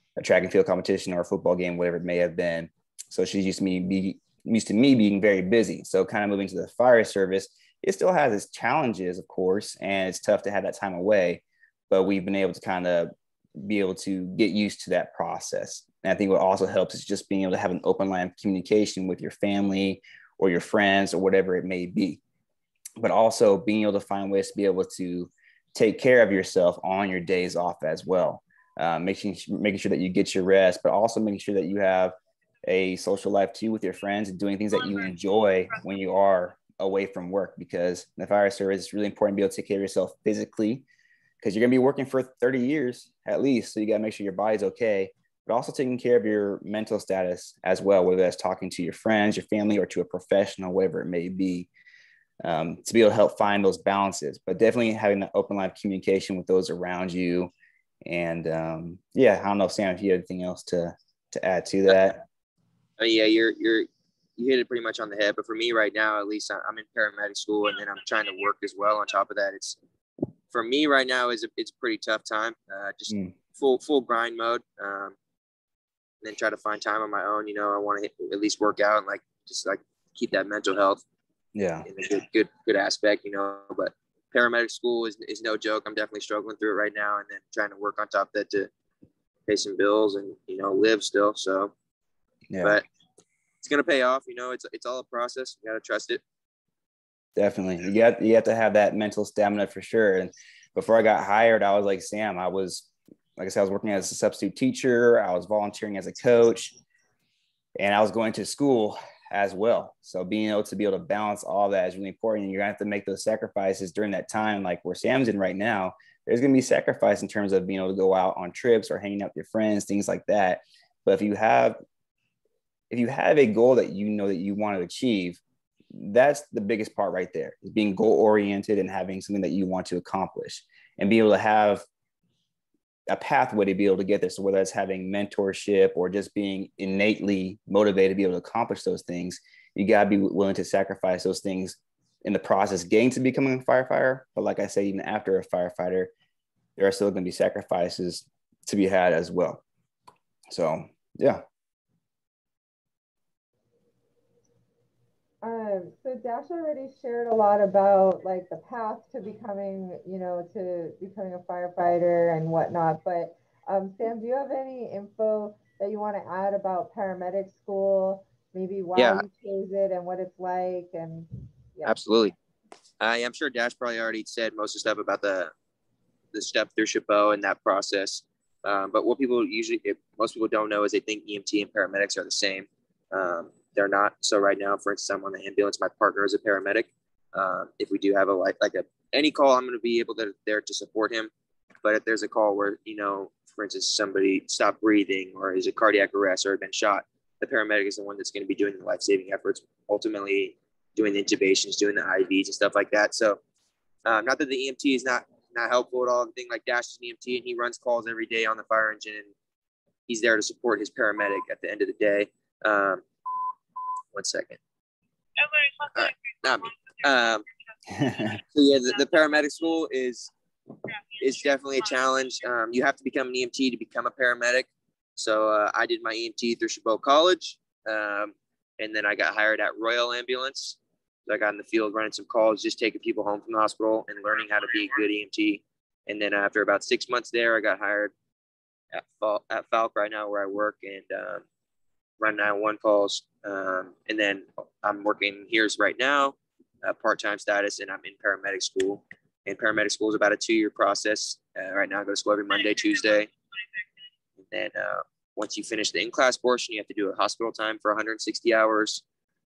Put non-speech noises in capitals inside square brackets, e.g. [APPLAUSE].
a track and field competition, or a football game, whatever it may have been. So she's used to me be used to me being very busy. So kind of moving to the fire service, it still has its challenges, of course, and it's tough to have that time away but we've been able to kind of be able to get used to that process. And I think what also helps is just being able to have an open line of communication with your family or your friends or whatever it may be. But also being able to find ways to be able to take care of yourself on your days off as well. Uh, making making sure that you get your rest, but also making sure that you have a social life too with your friends and doing things that you enjoy when you are away from work because in the fire service is really important to be able to take care of yourself physically because you're going to be working for 30 years at least. So you got to make sure your body's okay, but also taking care of your mental status as well, whether that's talking to your friends, your family, or to a professional, whatever it may be, um, to be able to help find those balances. But definitely having that open line of communication with those around you. And um, yeah, I don't know, Sam, if you have anything else to to add to that. Uh, yeah, you're you're you hit it pretty much on the head. But for me right now, at least I'm in paramedic school, and then I'm trying to work as well. On top of that, it's for me right now is a, it's a pretty tough time. Uh, just mm. full full grind mode. Um, and then try to find time on my own. You know, I want to at least work out and like just like keep that mental health. Yeah. In a good good good aspect, you know. But paramedic school is is no joke. I'm definitely struggling through it right now, and then trying to work on top of that to pay some bills and you know live still. So, yeah. But it's gonna pay off. You know, it's it's all a process. You gotta trust it. Definitely, you got you have to have that mental stamina for sure. And before I got hired, I was like Sam. I was like I said, I was working as a substitute teacher. I was volunteering as a coach, and I was going to school as well. So being able to be able to balance all that is really important. And you're gonna have to make those sacrifices during that time, like where Sam's in right now. There's gonna be sacrifice in terms of being able to go out on trips or hanging out with your friends, things like that. But if you have if you have a goal that you know that you want to achieve, that's the biggest part right there is being goal oriented and having something that you want to accomplish and be able to have a pathway to be able to get there. So whether it's having mentorship or just being innately motivated to be able to accomplish those things, you got to be willing to sacrifice those things in the process, getting to becoming a firefighter. But like I say, even after a firefighter, there are still going to be sacrifices to be had as well. So yeah. Um, so Dash already shared a lot about like the path to becoming, you know, to becoming a firefighter and whatnot. But um, Sam, do you have any info that you want to add about paramedic school? Maybe why yeah. you chose it and what it's like, and yeah. Absolutely. I am sure Dash probably already said most of the stuff about the the step through Chabot and that process. Um, but what people usually, most people don't know, is they think EMT and paramedics are the same. Um, they're not. So right now, for instance, I'm on the ambulance. My partner is a paramedic. Uh, if we do have a like like a any call, I'm going to be able to there to support him. But if there's a call where you know, for instance, somebody stopped breathing or is a cardiac arrest or been shot, the paramedic is the one that's going to be doing the life saving efforts, ultimately doing the intubations, doing the IVs and stuff like that. So, um, not that the EMT is not not helpful at all. The thing like Dash is an EMT and he runs calls every day on the fire engine and he's there to support his paramedic at the end of the day. Um, one second. Uh, not me. Um, [LAUGHS] so yeah, the, the, paramedic school is is definitely a challenge. Um, you have to become an EMT to become a paramedic. So uh, I did my EMT through Chabot College, um, and then I got hired at Royal Ambulance. So I got in the field running some calls, just taking people home from the hospital and learning how to be a good EMT. And then after about six months there, I got hired at, Fal- at Falck right now where I work and um, run 911 calls. Um, and then I'm working here's right now, uh, part-time status, and I'm in paramedic school. And paramedic school is about a two-year process. Uh, right now, I go to school every Monday, Tuesday. And then uh, once you finish the in-class portion, you have to do a hospital time for 160 hours.